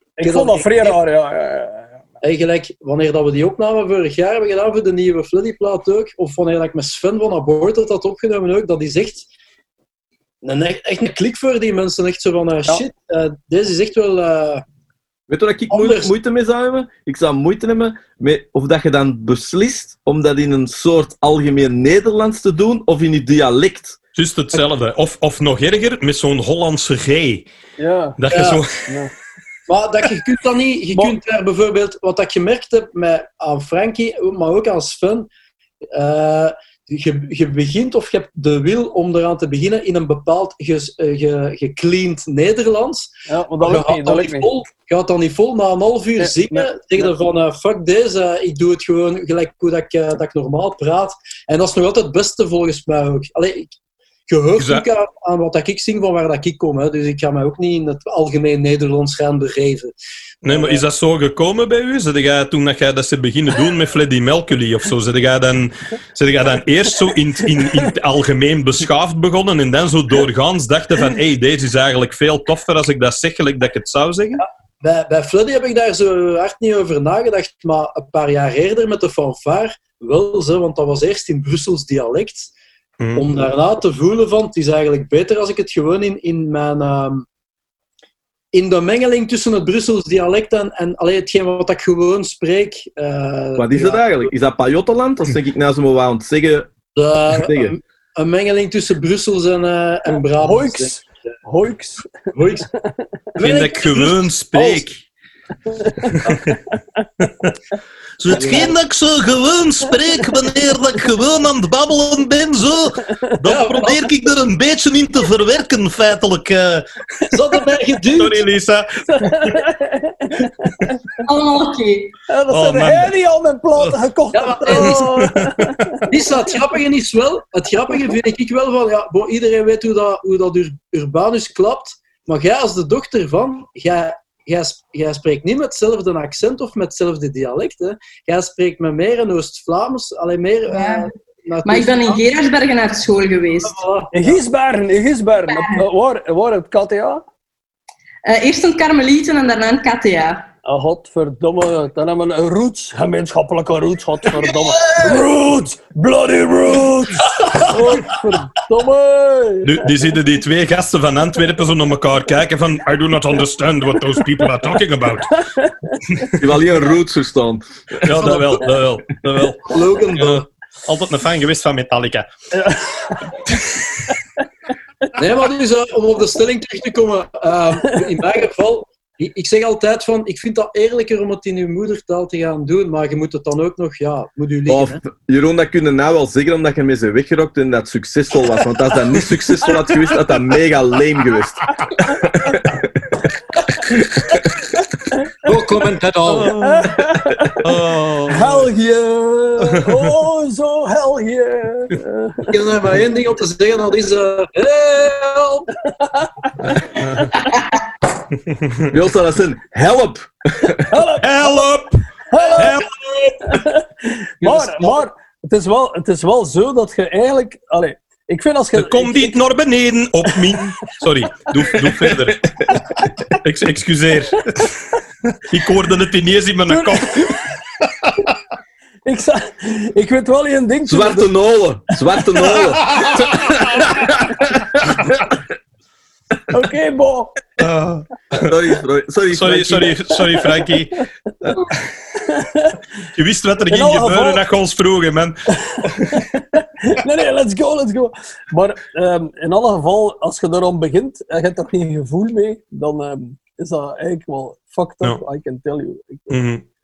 Ik, ik vond dat vrij raar, ja. ja, ja. Eigenlijk, wanneer dat we die opname vorig jaar hebben gedaan voor de nieuwe Fluddy-plaat ook, of wanneer ik met Sven van Aborted had opgenomen ook, dat is echt een, echt een klik voor die mensen. Echt zo van, uh, shit, deze is echt wel... Weet je wat ik moeite, moeite mee zou hebben? Ik zou moeite hebben met of dat je dan beslist om dat in een soort algemeen Nederlands te doen of in je dialect. Juist hetzelfde. Of, of nog erger, met zo'n Hollandse G. Ja. Dat je Ja. zo... Maar dat, je kunt dat niet. Je Maar- kunt daar bijvoorbeeld, wat ik gemerkt heb met, aan Frankie, maar ook aan Sven. eh, je, je begint of je hebt de wil om eraan te beginnen in een bepaald ges- eh, ge, gecleaned Nederlands. ja, dat je lukt gaat niet. dan Dat niet lukt niet. vol, je gaat dan niet vol na een half uur Nee, zingen. nee, nee. van eh, fuck deze, ik doe het gewoon gelijk hoe dat ik, eh, dat ik normaal praat. En dat is nog altijd het beste volgens mij ook. Allee, ik, je hoort Is dat- ook aan, aan wat ik zing van waar dat ik kom. Hè. Dus ik ga mij ook niet in het algemeen Nederlands gaan begeven. Nee, maar is dat zo gekomen bij u? Zet jij, toen dat jij dat ze beginnen doen met Freddie Mercury of zo, zet jij dan, zet jij dan eerst zo in, het- in, in het algemeen beschaafd begonnen en dan zo doorgaans dachten van hé, hey, deze is eigenlijk veel toffer als ik dat zeg, gelijk dat ik het zou zeggen? Bij, bij heb ik daar zo hard niet over nagedacht, maar een paar jaar eerder met de fanfare wel, zo, want dat was eerst in Brussels dialect. Hm. Om daarna te voelen van, het is eigenlijk beter als ik het gewoon in, in mijn... ehm, in de mengeling tussen het Brussels dialect en, en allee, hetgeen wat ik gewoon spreek. eh, Wat is ja, dat eigenlijk? Is dat Pajottenland? Of zeg ik nou zo maar aan het zeggen? de- Zeggen. een, een mengeling tussen Brussels en, eh en Brabant. Hoiks. Hoiks. Hoiks. Ik vind dat ik gewoon spreek. Zo hetgeen dat ik zo gewoon spreek wanneer dat ik gewoon aan het babbelen ben, zo, dan Ja, probeer ik er een beetje in te verwerken, feitelijk. eh. Hadden mij geduwd. Sorry, Lisa. Allemaal oké. Ja, dat Oh, zijn die al mijn platen gekocht Ja, maar- Oh. Lisa, het grappige is wel, het grappige vind ik wel van, ja, bon, iedereen weet hoe dat, hoe dat Ur- Urbanus klapt, maar jij als de dochter van, jij, jij, sp- jij spreekt niet met hetzelfde accent of met hetzelfde dialect. Hè. Jij spreekt met meer in Oost-Vlaams, alleen meer... eh, Ja. naar Maar ik ben in Gerardsbergen naar school geweest. Voilà. In Giesbergen, in Giesbergen. Op- Waar, waar het KTA? Eh, eerst een Karmelieten en daarna een KTA. Godverdomme. Dan hebben we een roots. Gemeenschappelijke roots, godverdomme. Roots! Bloody roots! Godverdomme! Nu, die zitten die twee gasten van Antwerpen zo naar elkaar kijken van I do not understand what those people are talking about. Je wil hier een roots verstaan. Ja, dat wel, dat wel, dat wel. Logan, Ja, altijd een fan geweest van Metallica. Nee, maar dus, eh, om op de stelling terug te komen, eh, in mijn geval, ik, ik zeg altijd van, ik vind dat eerlijker om het in uw moedertaal te gaan doen, maar je moet het dan ook nog, ja, moet u liggen. Of, hè. Jeroen, dat kun je nou wel zeggen omdat je met ze weggerokt en dat succesvol was. Want als dat niet succesvol had geweest, had dat mega lame geweest. No comment at all. Oh. Helgje! Oh, zo helgje! Ik heb er maar één ding op te zeggen, dat is eh, help! Zou dat zijn? Help! Help! Help! Maar, maar het, is wel, het is wel zo dat je eigenlijk... Allee, ik vind als je... Er komt ik- niet naar beneden op min. Sorry, doe, doe verder. Ex excuseer. Ik hoorde het ineens in mijn kop. Ik, ik weet wel één ding. Zwarte nolen! Zwarte nolen! Oké, bon. Sorry, sorry, sorry. Sorry, Frankie. sorry, sorry, Frankie. Je wist wat er In ging gebeuren geval- dat je ons vroegen, man. Nee, nee, let's go, let's go. Maar ehm, in alle geval, als je daarom begint en je hebt er geen gevoel mee, dan ehm, is dat eigenlijk wel fucked up, I can tell you. Ik, Mhm.